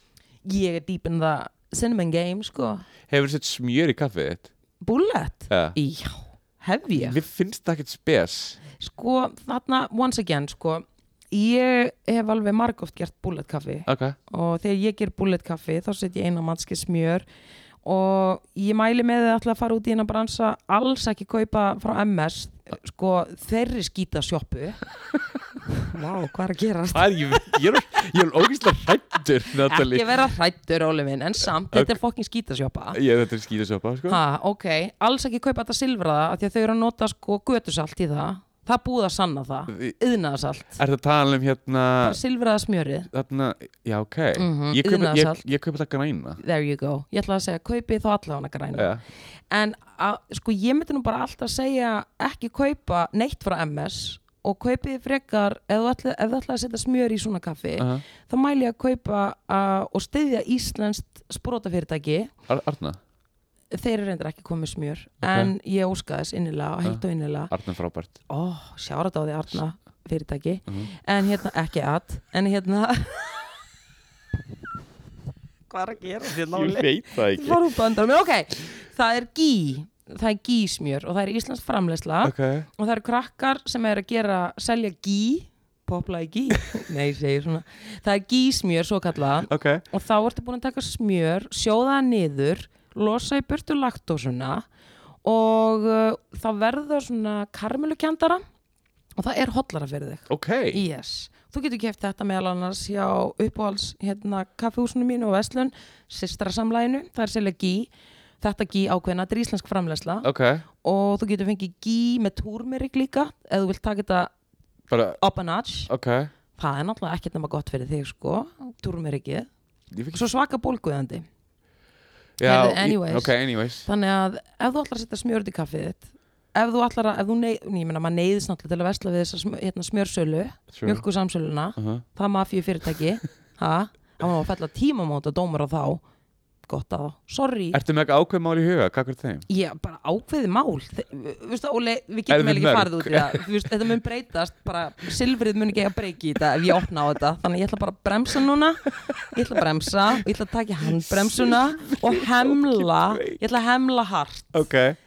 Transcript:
ég er deep in the cinnamon game sko Hefur sett smjör í kaffið þitt? bullet, Ja. já, hef ég Mér finnst það ekkert spes sko þarna once again sko ég hef alveg margóft gert bullet kaffi Ok og þegar ég ger bullet kaffi þá set ég eina mannski smjör og ég mæli með þið alltaf að fara út í eina bransa alls ekki kaupa frá MS sko þeirri skýta sjoppu Vá, hvað er að gerast? Það er, ég, ég er, ég er ógeðslega hrættur Ekki Natalie vera hrættur, Óli minn, en samt þetta er fokkin skýta sjoppa Ég þetta er skýðasoppa sko Ha, ok, alls ekki kaupa þetta silfraða af því að þau eru að nota sko götusalt í það það er búið að sanna það, yðnaðasalt Er það að tala um hérna silfraða smjörið Þarna, já ok Mhm, Ég kaupi ég, iðnaðarsalt. ég kaupi það græna There you go, ég ætla að segja kaupið þá allavega græna ja. en að, sko ég myndi nú bara alltaf segja ekki kaupa neitt frá MS og kaupið frekar ef þú ætla, ef þú ætla að setja smjör í svona kaffi uh þá mæli ég að kaupa uh, og styðja íslenskt sprótafyrirtæki Ar Arna, þeir eru reyndar ekki komið smjör Ok. en ég óska þess innilega og heilt og innilega Arna er frábært ó, sjára þetta á því Arna fyrirtæki en hérna, ekki að en hérna hvað er að gera þér náli veit það Ég fór út á undan mér, ok það er gí, það er gísmjör og það er íslensk framleysla Ok, og það eru krakkar sem eru að gera selja gí, poplaði gí nei, ég segi svona, það er gísmjör svo kallað ok og þá ertu búin að taka smjör, sjóða það niður losa í burtu laktósuna og uh, þá verður svona karmelukjandara og það er hotlara fyrir þig Ok, Yes. Þú getur keft þetta meðal annars hjá uppáhalds hérna, kaffehúsinu mínu og Veslun, sistrasamlæginu, það er sérlega gí, þetta gí ákveðna, þetta er íslensk framleysla ok og þú getur fengið gí með túrmerik líka ef þú vilt taka þetta Bara, up a notch, ok það er náttúrulega ekkert nema gott fyrir þig sko, túrmerikið, Ég fikk svo svaka bólguðandi. Já, Heyrðu, anyways. Ég, ok, anyways Þannig að ef þú ætlar að setja smjörð í kaffið þitt, ef þú ætlar að, ef þú neyð, ég meina maður neyðist náttúrulega til að vesla við þessa sm- hérna, smjörsölu, Sure. mjölkusamsöluna, uh -huh. það mafíu fyrirtæki ha, það var nú að fella tímamóta dómur á þá gott að þá, sorry Ertu með ekki ákveð mál í huga, hvað er þeim? ég bara ákveði mál Þe- veistu, Óli, við getum Erum vel við ekki mörg? farið út í það Þú veist, þetta mun breytast, bara silfrið mun ekki að breyki í þetta ef ég opna á þetta þannig að ég ætla bara að bremsa núna ég ætla að bremsa, og ég ætla að taka í handbremsuna og hemla ég ætla að hemla hart Ok